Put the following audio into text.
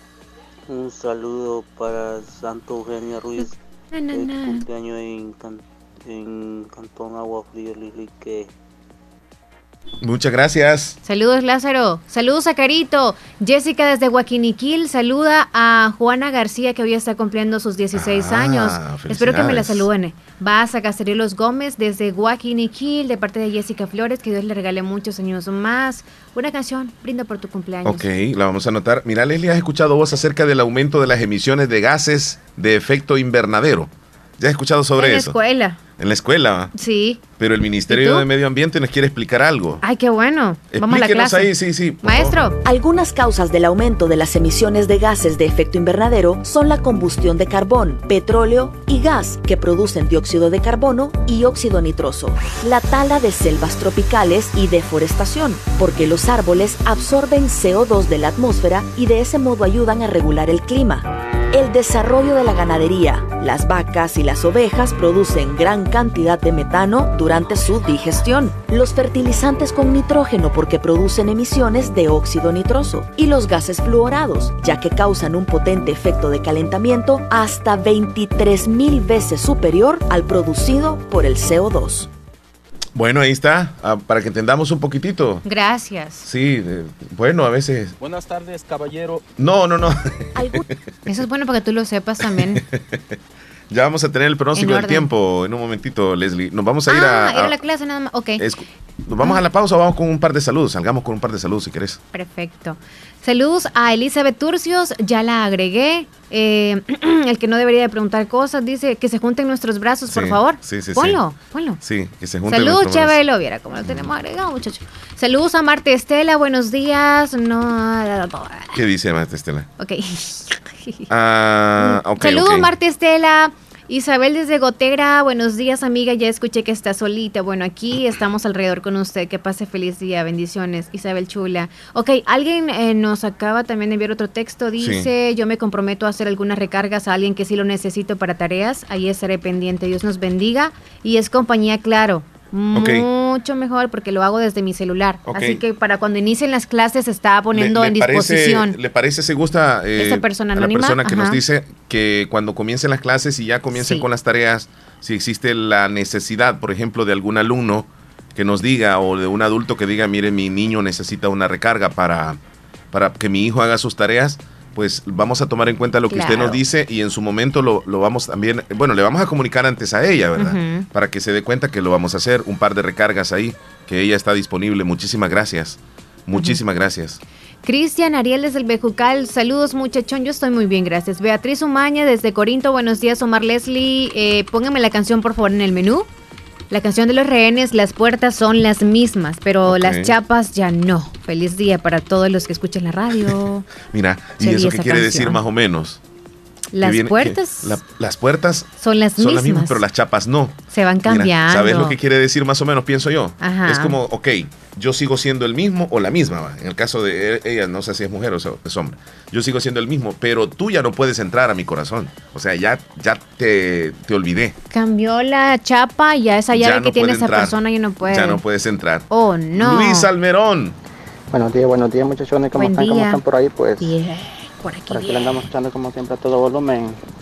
Un saludo para Santa Eugenia Ruiz que na. cumpleaños en, en Cantón Agua Fría Lili que Muchas gracias. Saludos Lázaro, saludos a Carito, Jessica desde Guaquiniquil, saluda a Juana García que hoy está cumpliendo sus 16 Ah, años. Espero que me la saluden. Vas a Caceriolos Gómez desde Guaquiniquil de parte de Jessica Flores, que Dios le regale muchos años más. Una canción, brinda por tu cumpleaños. Ok, la vamos a anotar. Mira, Leslie, ¿has escuchado vos acerca del aumento de las emisiones de gases de efecto invernadero? ¿Ya has escuchado sobre en la eso? escuela, En la escuela. sí. Pero el ¿Y Ministerio de Medio Ambiente nos quiere explicar algo. Ay, qué bueno. Vamos a la Explíquenos clase. ahí, sí, sí. Maestro. Algunas causas del aumento de las emisiones de gases de efecto invernadero son la combustión de carbón, petróleo y gas que producen dióxido de carbono y óxido nitroso, la tala de selvas tropicales y deforestación, porque los árboles absorben CO2 de la atmósfera y de ese modo ayudan a regular el clima. El desarrollo de la ganadería. Las vacas y las ovejas producen gran cantidad de metano durante su digestión. Los fertilizantes con nitrógeno porque producen emisiones de óxido nitroso. Y los gases fluorados, ya que causan un potente efecto de calentamiento hasta 23 mil veces superior al producido por el CO2. Bueno, ahí está, ah, para que entendamos un poquitito. Gracias. Sí, bueno, a veces... Buenas tardes, caballero. No, no, no. Eso es bueno para que tú lo sepas también. ya vamos a tener el pronóstico del tiempo en un momentito, Leslie. Nos vamos a ir ah, a... era a- la clase nada más. Ok. ¿Nos vamos a la pausa o vamos con un par de saludos? Salgamos con un par de saludos si querés. Perfecto. Saludos a Elizabeth Turcios, ya la agregué. Eh, el que no debería de preguntar cosas dice que se junten nuestros brazos, por Sí, favor. sí, sí, sí. ponlo, ponlo. Sí, que se junten Saludos, nuestros brazos. Chabelo. Viera cómo lo tenemos agregado, muchacho. Saludos a Marta Estela, buenos días. No. ¿Qué dice Marta Estela? Ok. Ah, ok, Saludos, ok. Marta Estela. Isabel desde Gotera, buenos días amiga, ya escuché que está solita. Bueno, aquí estamos alrededor con usted, que pase feliz día, bendiciones. Isabel Chula. Ok, alguien eh, nos acaba también de enviar otro texto, dice, yo me comprometo a hacer algunas recargas a alguien que sí lo necesito para tareas, ahí estaré pendiente, Dios nos bendiga. Y es compañía, claro. Mucho mejor porque lo hago desde mi celular. Así que para cuando inicien las clases se está poniendo en disposición. ¿Le parece, se gusta eh, Esta persona a la persona que nos dice que cuando comiencen las clases y ya comiencen Sí. con las tareas, si existe la necesidad, por ejemplo, de algún alumno que nos diga o de un adulto que diga, mire, mi niño necesita una recarga para, para que mi hijo haga sus tareas, pues vamos a tomar en cuenta lo que usted nos dice y en su momento lo, lo vamos también, bueno, le vamos a comunicar antes a ella, ¿verdad? Para que se dé cuenta que lo vamos a hacer, un par de recargas ahí, que ella está disponible. Muchísimas gracias. Muchísimas gracias. Cristian Ariel desde el Bejucal, saludos muchachón, yo estoy muy bien, gracias. Beatriz Umaña desde Corinto, buenos días Omar Leslie, eh, póngame la canción por favor en el menú. La canción de los rehenes, las puertas son las mismas, pero las chapas ya no. Feliz día para todos los que escuchan la radio. Mira, ¿y Sería eso qué quiere canción. decir más o menos? Las viene- puertas la- las puertas son las son las mismas, mismas, pero las chapas no. se van Mira, cambiando. ¿Sabes lo que quiere decir más o menos, pienso yo? Ajá. Es como, ok, yo sigo siendo el mismo o la misma. va. En el caso de e- ella, no sé si es mujer o es hombre. Yo sigo siendo el mismo, pero tú ya no puedes entrar a mi corazón. O sea, ya, ya te, te olvidé. Cambió la chapa, ya esa Ya llave no que tiene esa entrar. persona ya no puede. Ya no puedes entrar. Oh, no. Luis Almerón. Buenos días, buenos días muchachones, ¿cómo Buen están? ¿Cómo día. están por ahí? Pues Bien, por aquí. por aquí le andamos escuchando como siempre a todo volumen.